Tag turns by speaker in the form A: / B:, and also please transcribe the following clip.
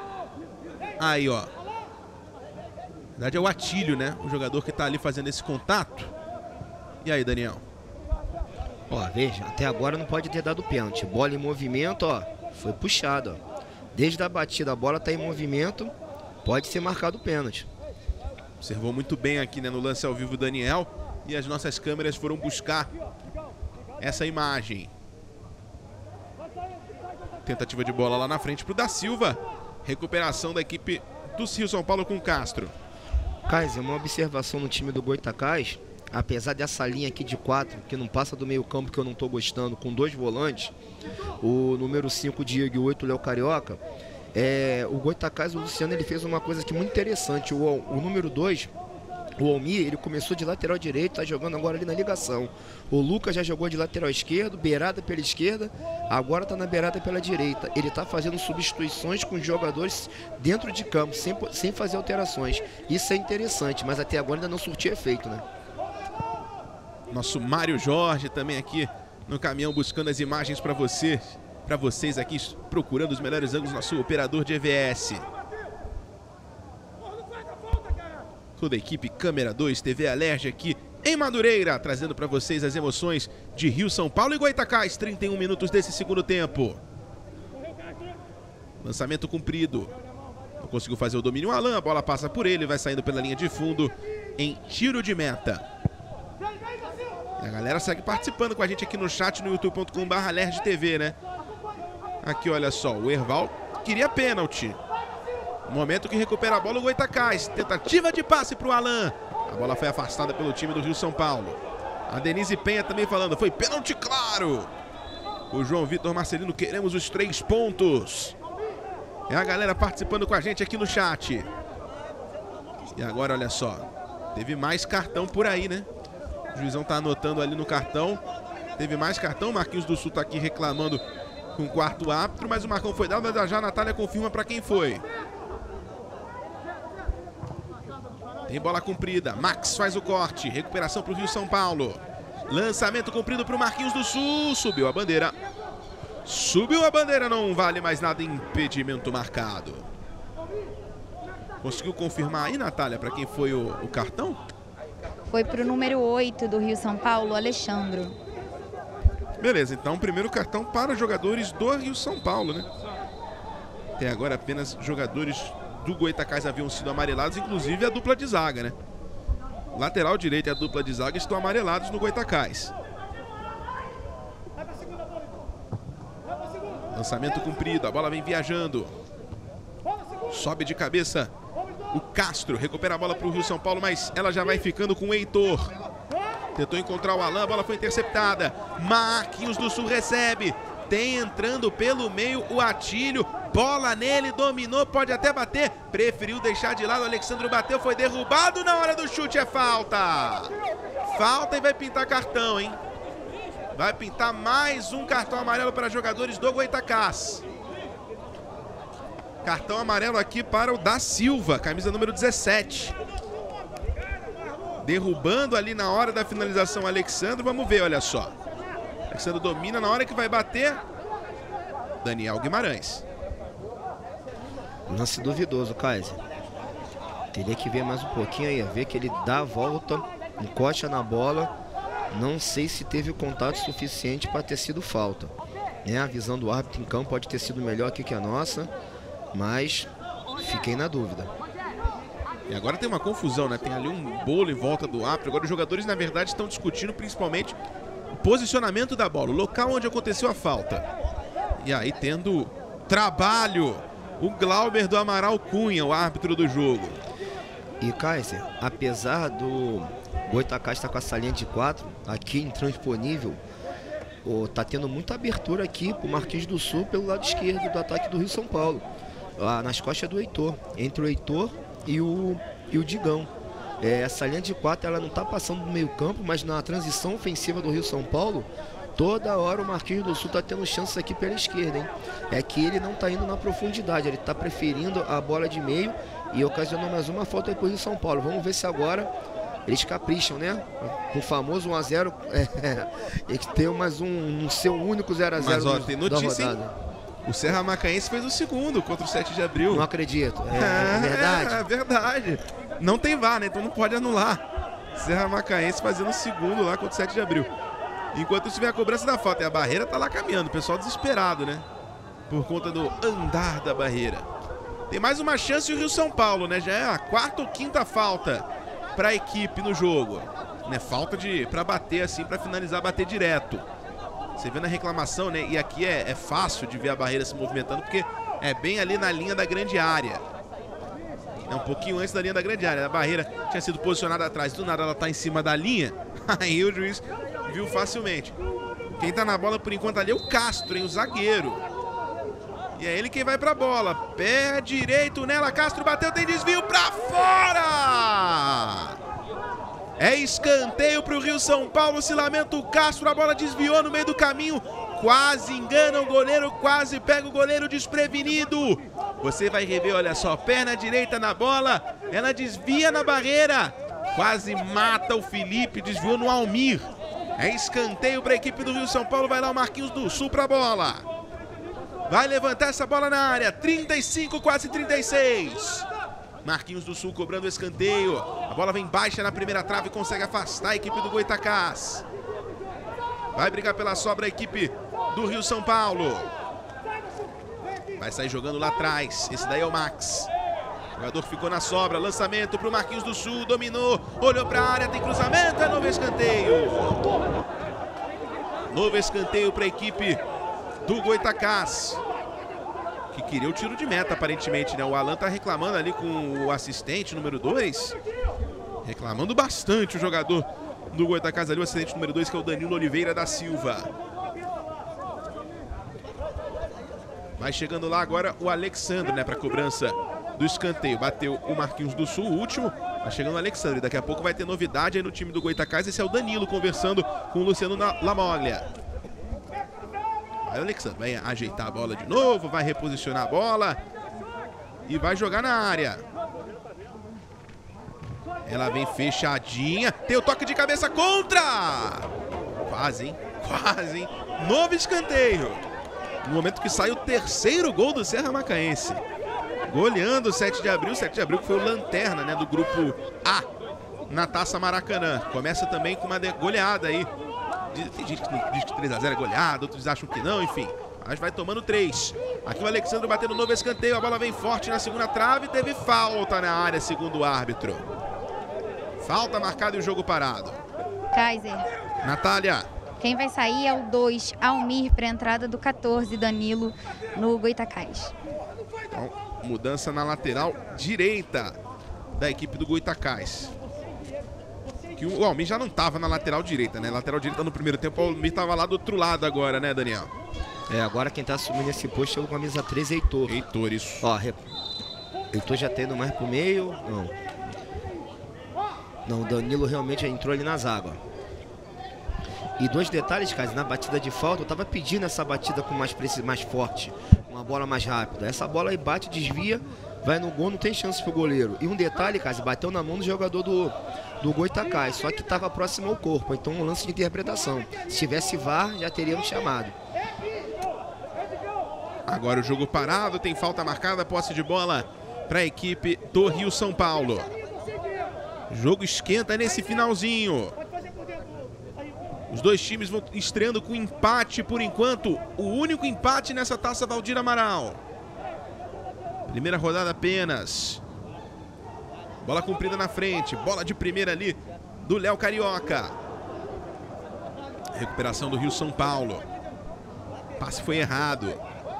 A: Aí, ó verdade é o Atílio, né? O jogador que está ali fazendo esse contato. E aí, Daniel?
B: Ó, veja, até agora não pode ter dado pênalti. Bola em movimento, ó, foi puxado, ó. Desde a batida, a bola está em movimento, pode ser marcado o pênalti.
A: Observou muito bem aqui né, no lance ao vivo o Daniel. E as nossas câmeras foram buscar essa imagem. Tentativa de bola lá na frente para o da Silva. Recuperação da equipe do Rio São Paulo com Castro.
B: Kaiser, uma observação no time do Goitacás. Apesar dessa linha aqui de quatro, que não passa do meio campo, que eu não estou gostando, com dois volantes, o número 5, Diego, e o 8, Léo Carioca, é, o Goitacás, o Luciano, ele fez uma coisa aqui muito interessante. O, o número 2, o Almir, ele começou de lateral direito, está jogando agora ali na ligação. O Lucas já jogou de lateral esquerdo, beirada pela esquerda, agora está na beirada pela direita. Ele está fazendo substituições com os jogadores dentro de campo, sem, sem fazer alterações. Isso é interessante, mas até agora ainda não surtiu efeito, né?
A: Nosso Mário Jorge também aqui no caminhão buscando as imagens para você, para vocês aqui procurando os melhores ângulos, nosso operador de EVS. Toda a equipe Câmera 2 TV Alerge aqui em Madureira, trazendo para vocês as emoções de Rio, São Paulo e Goitacás, 31 minutos desse segundo tempo. Lançamento cumprido. Não conseguiu fazer o domínio Alan, a bola passa por ele, vai saindo pela linha de fundo em tiro de meta. E a galera segue participando com a gente aqui no chat no youtube.com.br TV, né? Aqui, olha só, o Erval queria pênalti. Momento que recupera a bola o Goitacás. Tentativa de passe para o Alan. A bola foi afastada pelo time do Rio São Paulo. A Denise Penha também falando. Foi pênalti claro. O João Vitor Marcelino, queremos os três pontos. É a galera participando com a gente aqui no chat. E agora, olha só. Teve mais cartão por aí, né? O juizão tá anotando ali no cartão. Teve mais cartão. Marquinhos do Sul tá aqui reclamando com o quarto árbitro. Mas o Marcão foi dado, mas já a Natália confirma para quem foi. Tem bola cumprida. Max faz o corte. Recuperação para o Rio São Paulo. Lançamento cumprido para o Marquinhos do Sul. Subiu a bandeira. Subiu a bandeira. Não vale mais nada. Impedimento marcado. Conseguiu confirmar aí, Natália, para quem foi o, o cartão?
C: Foi para o número 8 do Rio São Paulo, Alexandro.
A: Beleza, então primeiro cartão para os jogadores do Rio São Paulo, né? Até agora apenas jogadores do Goitacás haviam sido amarelados, inclusive a dupla de zaga, né? Lateral direito e a dupla de zaga estão amarelados no Goitacás. Lançamento cumprido, a bola vem viajando. Sobe de cabeça o Castro, recupera a bola para o Rio São Paulo, mas ela já vai ficando com o Heitor. Tentou encontrar o Alain, a bola foi interceptada. Marquinhos do Sul recebe. Tem entrando pelo meio o Atílio. Bola nele, dominou, pode até bater. Preferiu deixar de lado. Alexandre bateu, foi derrubado na hora do chute. É falta. Falta e vai pintar cartão, hein? Vai pintar mais um cartão amarelo para jogadores do Goitacás. Cartão amarelo aqui para o da Silva, camisa número 17. Derrubando ali na hora da finalização Alexandre. Vamos ver, olha só. Alexandre domina na hora que vai bater. Daniel Guimarães.
B: Lance duvidoso, Kaiser. Teria que ver mais um pouquinho aí, ver que ele dá a volta, encosta na bola. Não sei se teve o contato suficiente para ter sido falta. Né? A visão do árbitro em campo pode ter sido melhor aqui que a nossa, mas fiquei na dúvida.
A: E agora tem uma confusão, né? Tem ali um bolo em volta do árbitro. Agora os jogadores, na verdade, estão discutindo principalmente o posicionamento da bola, o local onde aconteceu a falta. E aí tendo trabalho o Glauber do Amaral Cunha, o árbitro do jogo.
B: E Kaiser, apesar do Goitacás estar com essa linha de quatro aqui intransponível, oh, tá tendo muita abertura aqui pro Marquinhos do Sul pelo lado esquerdo do ataque do Rio São Paulo. Lá nas costas do Heitor, entre o Heitor e o, e o Digão. É, essa linha de quatro ela não está passando do meio campo, mas na transição ofensiva do Rio São Paulo, Toda hora o Marquinhos do Sul está tendo chances aqui pela esquerda, hein? É que ele não está indo na profundidade, ele está preferindo a bola de meio e ocasionou mais uma falta depois do São Paulo. Vamos ver se agora eles capricham, né? O famoso 1x0 é, que tem mais um, um seu único 0x0
A: Mas ó, tem notícia, O Serra Macaense fez o segundo contra o 7 de abril.
B: Não acredito. É, é, é verdade?
A: É verdade. Não tem VAR, né? Então não pode anular. Serra Macaense fazendo o segundo lá contra o 7 de abril. Enquanto isso vem a cobrança da falta. E a barreira tá lá caminhando. O pessoal desesperado, né? por conta do andar da barreira. Tem mais uma chance o Rio São Paulo, né? Já é a quarta ou quinta falta para a equipe no jogo. Né? Falta de para bater assim, para finalizar, bater direto. Você vê na reclamação, né? E aqui é, é fácil de ver a barreira se movimentando, porque é bem ali na linha da grande área. É um pouquinho antes da linha da grande área. A barreira tinha sido posicionada atrás, do nada ela está em cima da linha. Aí o juiz viu facilmente. Quem está na bola por enquanto ali é o Castro, hein? O zagueiro. E é ele quem vai pra bola. Pé direito nela, Castro bateu, tem desvio pra fora! É escanteio pro Rio São Paulo, se lamenta o Castro, a bola desviou no meio do caminho. Quase engana o goleiro, quase pega o goleiro desprevenido. Você vai rever, olha só, perna direita na bola, ela desvia na barreira. Quase mata o Felipe, desviou no Almir. É escanteio para a equipe do Rio São Paulo, vai lá o Marquinhos do Sul para a bola. Vai levantar essa bola na área. 35, quase 36. Marquinhos do Sul cobrando o escanteio. A bola vem baixa na primeira trave e consegue afastar a equipe do Goitacás. Vai brigar pela sobra a equipe do Rio São Paulo. Vai sair jogando lá atrás. Esse daí é o Max. Jogador ficou na sobra. Lançamento para o Marquinhos do Sul. Dominou. Olhou para a área. Tem cruzamento. É novo escanteio. Novo escanteio para a equipe do Goitacás. Que queria o tiro de meta, aparentemente, né? O Alan tá reclamando ali com o assistente número 2. Reclamando bastante o jogador do Goitacás ali, o assistente número 2, que é o Danilo Oliveira da Silva. Vai chegando lá agora o Alexandre, né, para cobrança do escanteio. Bateu o Marquinhos do Sul, o último. Vai chegando o Alexandre. Daqui a pouco vai ter novidade aí no time do Goitacás. Esse é o Danilo conversando com o Luciano Lamoglia. Aí o Alexandre vai ajeitar a bola de novo, vai reposicionar a bola e vai jogar na área. Ela vem fechadinha, tem o toque de cabeça contra! Quase, hein? Quase, hein? Novo escanteio. No momento que sai o terceiro gol do Serra Macaense. Goleando o 7 de abril, 7 de abril que foi o lanterna né, do grupo A na Taça Maracanã. Começa também com uma goleada aí tem gente que diz que 3x0 é goleada, outros acham que não, enfim. Mas vai tomando 3. Aqui o Alexandre batendo novo escanteio. A bola vem forte na segunda trave. Teve falta na área, segundo o árbitro. Falta marcada e o jogo parado.
C: Kaiser.
A: Natália.
C: Quem vai sair é o 2, Almir, para a entrada do 14, Danilo, no Goitacás.
A: Então, mudança na lateral direita da equipe do Goitacás que o Almir já não estava na lateral direita, né? Lateral direita no primeiro tempo, o Almir estava lá do outro lado agora, né, Daniel?
B: É, agora quem está assumindo esse posto é o camisa 13, Heitor.
A: Heitor, isso.
B: Ó, Heitor já tendo mais pro meio, não. Não, o Danilo realmente entrou ali na zaga. E dois detalhes, cara, na batida de falta, eu tava pedindo essa batida com mais, mais forte, uma bola mais rápida. Essa bola aí bate, desvia, vai no gol, não tem chance pro goleiro. E um detalhe, cara, bateu na mão do jogador do, do Goitacai, só que estava próximo ao corpo, então um lance de interpretação. Se tivesse VAR, já teríamos chamado.
A: Agora o jogo parado, tem falta marcada, posse de bola para a equipe do Rio São Paulo. Jogo esquenta nesse finalzinho. Os dois times vão estreando com empate por enquanto. O único empate nessa taça Valdir Amaral. Primeira rodada apenas. Bola cumprida na frente. Bola de primeira ali do Léo Carioca. Recuperação do Rio São Paulo. Passe foi errado.